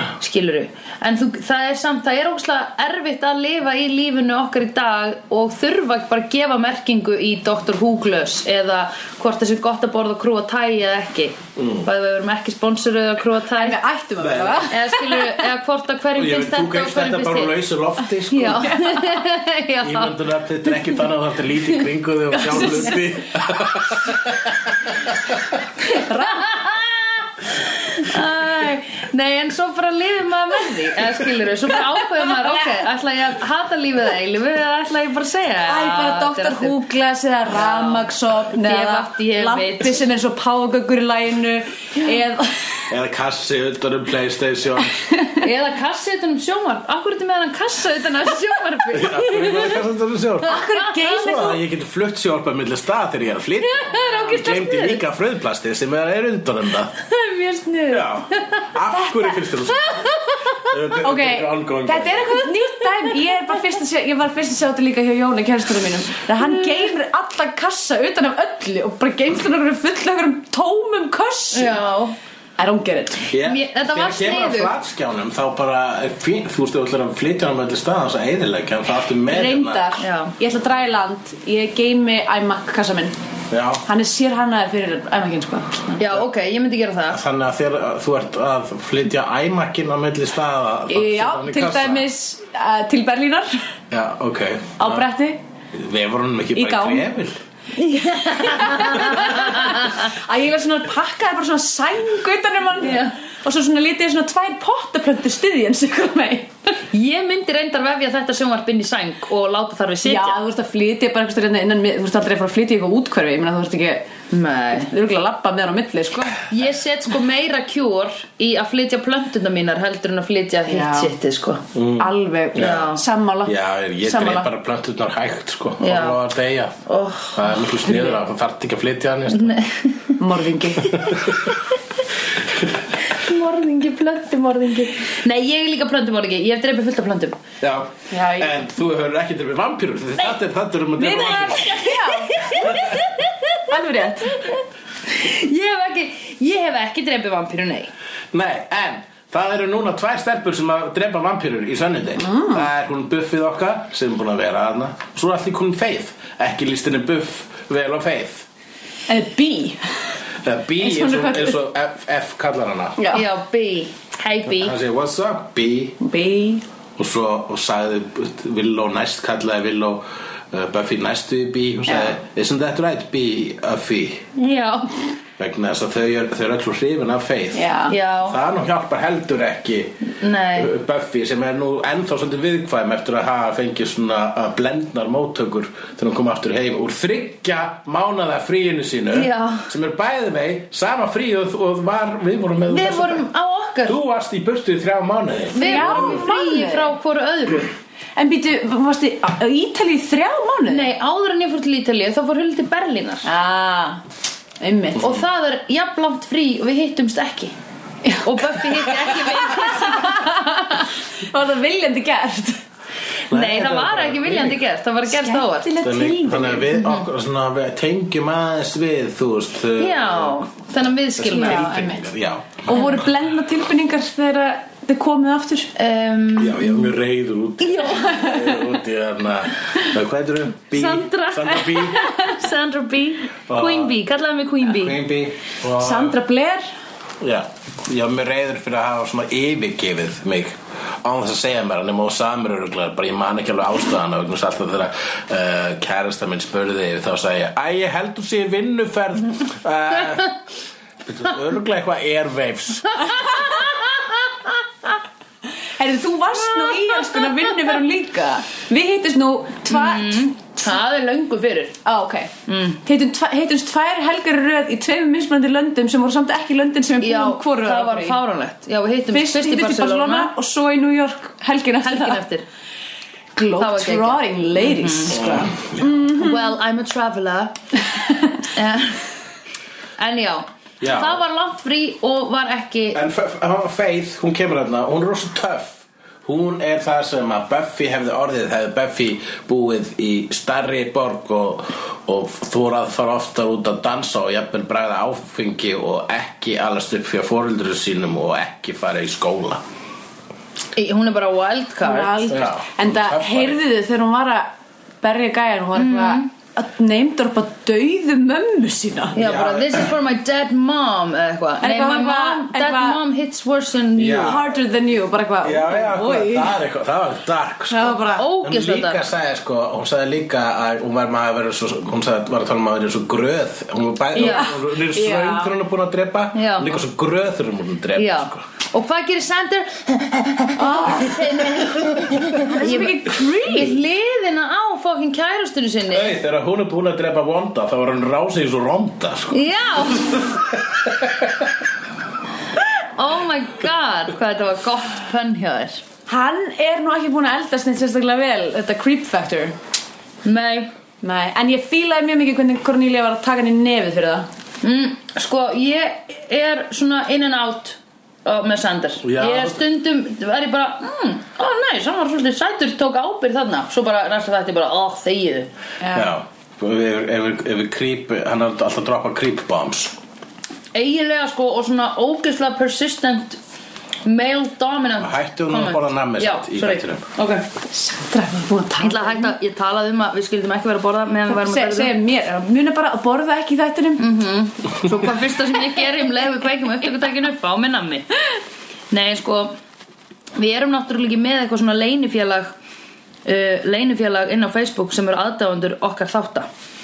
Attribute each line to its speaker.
Speaker 1: skiluru en þú, það er samt, það er ógslag erfitt að lifa í lífinu okkar í dag og þurfa ekki bara að gefa merkingu í Dr. Hooglös eða hvort þessi gott að borða krúa tæ eða ekki mm. bæði við erum ekki sponsoruð að krúa tæ
Speaker 2: Við ættum að vera
Speaker 1: eða skiluru, eða hvort að hverjum
Speaker 3: og ég
Speaker 1: finnst
Speaker 3: veit, þú
Speaker 1: þetta og
Speaker 3: gæst
Speaker 1: hverjum
Speaker 3: þetta bara
Speaker 1: finnst
Speaker 3: lausur lofti sko.
Speaker 1: Já, já.
Speaker 3: Ímyndun að þetta er ekki þannig að þetta er lítið kringu þig og sjá hluti
Speaker 1: Æ, Nei, en svo bara lifið maður með því eða skilur svo bara ákveður maður ok, ætla ég að hata lífið eða eilifu eða ætla ég bara að segja
Speaker 2: Æ, bara Dr. Húglas eða Ramagsopn eða
Speaker 1: DFD,
Speaker 2: Lappi
Speaker 1: veit.
Speaker 2: sem er svo páfagöggur í læginu eða
Speaker 3: eða kassi utan um Playstation
Speaker 1: eða kassi utan um sjónvarp akkur er þetta með hann kassa utan af sjónvarpi
Speaker 3: um Akkur
Speaker 2: Akkur er geimir
Speaker 3: Svo að ég geti flutt sjálpa millir stað þegar ég er að flytja
Speaker 1: það er
Speaker 3: Ég
Speaker 1: ógeðslega
Speaker 3: glemdi
Speaker 1: sniðugt.
Speaker 3: líka fröðplastið sem er er undan um það
Speaker 1: það er mjög sniður
Speaker 3: Já, af af hverju finnst þér það
Speaker 2: Ok, þetta er eitthvað nýtt dæmi Ég er bara fyrst að sjá, ég var fyrst að sjá þetta líka hjá Jóni kæristunum mínum Þegar hann geymir alla kassa utan af öllu og bara geymst hann okkur fulla okkur tómum kössu
Speaker 1: Já.
Speaker 2: I don't get it
Speaker 1: Mér- þetta var
Speaker 3: Þegar kemur
Speaker 1: sniðugt.
Speaker 3: að flatskjánum þá bara er fín, þú veist, þú ætlar að flytja hann með allir staðans að eðilegja hann það aftur með hérna.
Speaker 2: Reyndar,
Speaker 1: Já.
Speaker 2: ég ætla að draga í land Ég geymi iMac kassa minn
Speaker 3: Já,
Speaker 2: Hann er sér hannaður fyrir iMacin sko
Speaker 1: Já, ok, ég myndi gera það
Speaker 3: þannig að þegar þú ert að flytja æmakkin á milli staða þá
Speaker 2: Já,
Speaker 3: setur hann í
Speaker 2: til
Speaker 3: kassa.
Speaker 2: dæmis uh, til Berlínar á
Speaker 3: Já, ok Já.
Speaker 2: bretti
Speaker 3: Vefur honum ekki
Speaker 2: Í
Speaker 3: bara
Speaker 2: gám.
Speaker 3: í krefil
Speaker 2: að ég var svona pakkaði bara svona sæng utan um hann og svo svona lítið svona tvær pottaplöntu styðjens ykkur megin
Speaker 1: Ég myndi reyndar vefja þetta sjónvarp inn í sæng og láta þar við
Speaker 2: Já,
Speaker 1: sitja
Speaker 2: þú ert að flytja bara einhverstað hérna innan mið- þú ert aldrei að fara að flytja í eitthvað útkverfi ég meina þú ert ekki
Speaker 1: Nei
Speaker 2: þú ert ekki að labba með hann á milli sko
Speaker 1: Ég set sko meira kjór í að flytja plöntuna mínar heldur en að flytja hitt
Speaker 2: Já.
Speaker 1: sittið sko
Speaker 2: alveg
Speaker 1: Já.
Speaker 2: sammála
Speaker 3: Mm. Já, ég dreif
Speaker 2: sammála.
Speaker 3: bara plönturnar hægt sko og
Speaker 1: Já.
Speaker 3: lofa að deyja
Speaker 1: Oh.
Speaker 3: Það er miklu sniður að það þarf ekki að flytja hann í
Speaker 2: morðingi
Speaker 1: Morðingi, plöntumorðingi Nei, ég er líka plöntumorðingi, ég hef dreipið fullt af plöntum
Speaker 3: Já,
Speaker 2: Já, ég-
Speaker 3: en þú hefur ekki drifið vampýrur Þetta er þetta er um að
Speaker 2: Nei,
Speaker 3: drifa
Speaker 2: nei,
Speaker 3: vampýrur
Speaker 2: já. alveg rétt
Speaker 1: Ég hef ekki, ég hef ekki dreipið vampíru, nei
Speaker 3: Nei, en það eru núna tvær stelpur sem að drepa vampýrur í sönnudein
Speaker 2: Ah.
Speaker 3: Það er hún buffið okkar sem er búin að vera þarna Svo er allir hún feið Ekki líst henni buff vel og feið
Speaker 2: en bí
Speaker 3: Eða B
Speaker 2: Eins og
Speaker 3: eins
Speaker 2: hún er
Speaker 3: og,
Speaker 2: kölluð.
Speaker 3: eins og F, F kallar hana
Speaker 2: Já.
Speaker 1: Já, B, hey B
Speaker 3: Hann segir what's up B
Speaker 2: bí
Speaker 3: Og svo og sagði Villó næst kallaði Villó uh, Buffy næstu í B og sagði Isn't that right B Buffy
Speaker 1: Já,
Speaker 3: Vegna þess að þau, eru- þau eru öll svo hrifin af feið
Speaker 2: já.
Speaker 1: já,
Speaker 3: Það nú hjálpar heldur ekki uh,
Speaker 1: Nei.
Speaker 3: Buffy sem er nú ennþá svolítið viðkvæm eftir að hafa fengið svona uh, blendnar móttökur þegar hún kom aftur heim úr þryggja mánaða fríinu sínu
Speaker 1: Já.
Speaker 3: sem er bæði vei sama fríuð og var, við vorum með
Speaker 1: við
Speaker 3: þessa
Speaker 1: vorum
Speaker 3: dag.
Speaker 1: á okkar
Speaker 3: Þú varst í burtu í þrjá mánuði
Speaker 1: Við
Speaker 2: Já,
Speaker 1: vorum í fríi
Speaker 2: mánuði.
Speaker 1: frá hvoru öðru
Speaker 2: en býtu, varstu á á Ítalíu í þrjá mánuð?
Speaker 1: Nei, áður en ég fór til Ítalíu þá fór Hulli til Berlínar
Speaker 2: Ah, einmitt
Speaker 1: Og það er jafnlangt frí og við hittumst ekki Og Buffy hitti ekki við
Speaker 2: Var það viljandi gert?
Speaker 1: Nei, það var ekki viljandi gert, það var gert ávart
Speaker 3: Þannig, þannig að
Speaker 1: Mhm.
Speaker 3: við, okkur, svona, við tengjum aðeins við, þú veist uh,
Speaker 1: Já, þannig að við skilum
Speaker 3: svona
Speaker 2: Já,
Speaker 3: tilfinningar, Já,
Speaker 2: Og voru blendna tilfinningar þegar þið komið aftur
Speaker 1: um,
Speaker 3: já, ég er mjög reyður út Reyður út í þarna Eh, Hvað heitir þau? Bí
Speaker 1: Sandra.
Speaker 3: Sandra Bí
Speaker 1: Um, Sandra B, Queen B, kallaði mig Queen B
Speaker 3: Queen Bí og,
Speaker 2: Sandra Blair
Speaker 3: Já, ég er mjög reyður fyrir að hafa svona yfirgefið mig án þess að segja mér hann er móð samur öruglega bara ég man ekki alveg ástæðan og þess alltaf þegar uh, kærasta minn spurði yfir þá sagði ég, æ, ég heldur sé í vinnuferð uh, öruglega eitthvað airwaves
Speaker 2: Herri, þú varst nú í alls konar vinnu verum líka Við hittist nú tva...
Speaker 1: Mm. Það er löngu fyrir
Speaker 2: Á, ok
Speaker 1: Mm.
Speaker 2: Hittum tva- Hittumst tvær helgar í röð í tveimum mismunandi löndum sem voru samt ekki löndin sem við
Speaker 1: Já,
Speaker 2: búum hvoru
Speaker 1: það var fáránlegt Já, við hittum
Speaker 2: Fyrst hittum í Barcelona og svo í New York helgin eftir
Speaker 1: Helgin
Speaker 2: það
Speaker 1: eftir
Speaker 2: Globetrotting ladies
Speaker 1: Mm-hmm.
Speaker 2: sko.
Speaker 1: Well, I'm a traveler Eh, En já,
Speaker 3: Já.
Speaker 1: það var langt frí og var ekki
Speaker 3: En F- F- Faith, hún kemur hérna Hún er rosa töff Hún er það sem að Buffy hefði orðið hefði Buffy búið í starri borg og, og þórað fara oftar út að dansa og jafnvel bræða áfengi og ekki alast upp fyrir fóreldur sínum og ekki fara í skóla
Speaker 1: Í- Hún er bara wildcard
Speaker 3: Já.
Speaker 2: En það
Speaker 3: Töffari.
Speaker 2: heyrðu þið þegar hún var að berja gæjan Hún var
Speaker 1: Mm-hmm.
Speaker 2: eitthvað að neymdorpa dauðu mömmu sína
Speaker 1: Já, bara this is for my dead mom eða eitthvað Nei,
Speaker 2: Eitthvað,
Speaker 1: my mom,
Speaker 2: eitthvað,
Speaker 1: dead
Speaker 2: eitthvað.
Speaker 1: mom hits worse than you
Speaker 3: Já.
Speaker 2: Harder than you, bara eitthvað
Speaker 3: hvað,
Speaker 2: oj.
Speaker 3: það, er eitthvað, það var dark sko.
Speaker 2: Það var bara
Speaker 1: Ó.
Speaker 3: Hún
Speaker 1: Ógeðslega
Speaker 3: líka
Speaker 1: dark.
Speaker 3: sagði sko, hún sagði líka að hún var maður að vera svo, hún sagði var að tala um að vera svo gröð hún var bæði,
Speaker 1: Já.
Speaker 3: hún hún er svöng
Speaker 2: Já.
Speaker 3: þegar hún er búin að drepa
Speaker 1: Já.
Speaker 3: hún er líka svo gröð þegar hún er búin að drepa
Speaker 1: Já.
Speaker 3: sko. Ah.
Speaker 1: Og hvað gerir Sander?
Speaker 2: Það er svo mikið creep
Speaker 1: Ég hliðina á fókin kærastunni sinni
Speaker 3: Nei, þegar hún er búin að drepa Wanda þá var hann rásið í svo Ronda sko.
Speaker 1: Já Oh my god Hvað þetta var gott pönn hjá þér
Speaker 2: Hann er nú ekki búin að eldast neitt sérstaklega vel Þetta creep factor
Speaker 1: Nei
Speaker 2: Nei, en ég fílaði mjög mikið hvernig Cornelia var að taka hann í nefið fyrir það
Speaker 1: mm, Sko ég er svona in and out uh, og með Sander
Speaker 3: Já.
Speaker 1: ég er stundum, er ég bara mm, ó næs, hann var svolítið sætur tók ábyrð þarna, svo bara næsta þetta bara, ó þegiðu
Speaker 3: Já, Sko, ef við- ef við- ef við creep hann er alltaf að droppa creep bombs
Speaker 1: eiginlega sko og svona ógeðslega persistent male dominant
Speaker 3: Hættu nú að
Speaker 1: comment.
Speaker 3: borða nammi
Speaker 1: Já,
Speaker 3: samt í
Speaker 1: sorry.
Speaker 3: þættinum.
Speaker 1: ok
Speaker 2: Sandra, við erum búin að
Speaker 1: Ég
Speaker 2: tala
Speaker 1: ætla að hætta, ég talaði um að við skildum ekki vera að borða meðan við værum að
Speaker 2: Se,
Speaker 1: berða
Speaker 2: segja mér, er það muna bara að borða ekki í þættinum
Speaker 1: Svo hvað fyrsta sem ég gerir um leið við kveikjum upptökutækinu Fá mér nammi Nei, sko Við erum náttúrulega ekki með eitthvað svona leinifélag uh, Leinifélag inn á Facebook sem eru aðdáðundur okkar þátta